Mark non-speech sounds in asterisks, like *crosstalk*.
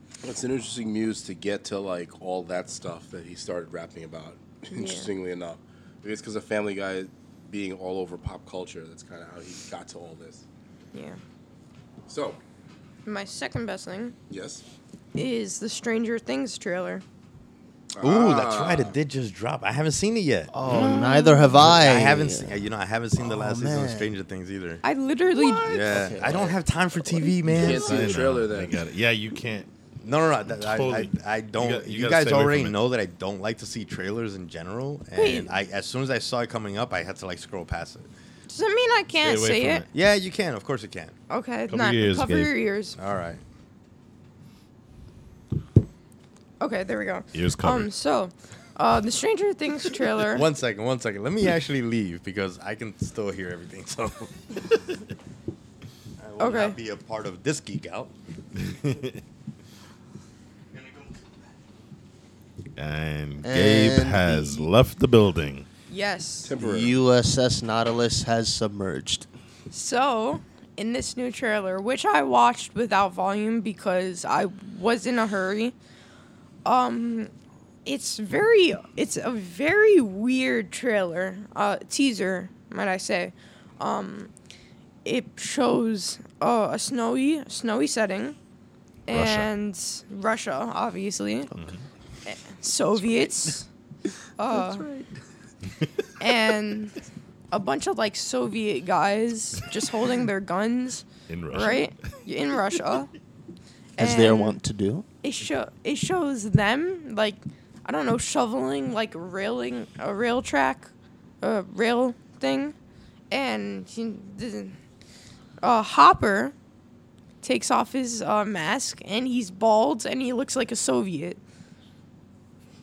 It's an interesting muse to get to like all that stuff that he started rapping about. *laughs* Interestingly enough, Maybe it's because of Family Guy being all over pop culture. That's kind of how he got to all this. Yeah. So, My second best thing yes, is the Stranger Things trailer. Ooh, Ah. that's right. It did just drop. I haven't seen it yet. Oh, neither have I. I haven't seen. You know, I haven't seen the Oh, last season of man. Stranger Things either. I literally. Yeah, Okay, I don't have time for TV, man. Can't see I the know, trailer I then. get it. Yeah, you can't. No, no, no. that- I- Totally. I, I don't. You You, got- you gotta guys stay away already from it. know that I don't like to see trailers in general, Wait. and I, as soon as I saw it coming up, I had to like scroll past it. Does that mean I can't away say from it? it. Yeah, you can. Of course, you can. Okay, Cover not your ears, cover Gabe. your ears. All right. Okay, there we go. Ears Um, covered. so, uh, the Stranger Things *laughs* trailer. One second. One second. Let me actually leave because I can still hear everything. *laughs* So. I will Okay. Not be a part of this geek out. And And Gabe has left the building. Yes. Temporary. USS Nautilus has submerged. So, in this new trailer, which I watched without volume because I was in a hurry, um, it's very, it's a very weird trailer, uh, teaser, might I say. Um, it shows uh, a snowy, snowy setting, and Russia, obviously, Eh, Soviets, uh, and a bunch of like Soviet guys just holding their guns, In Russia. right? In Russia. As they are And wont to do. It show it shows them like I don't know shoveling like railing a rail track, a rail thing, and he doesn't. Uh, Hopper takes off his uh, mask and he's bald and he looks like a Soviet.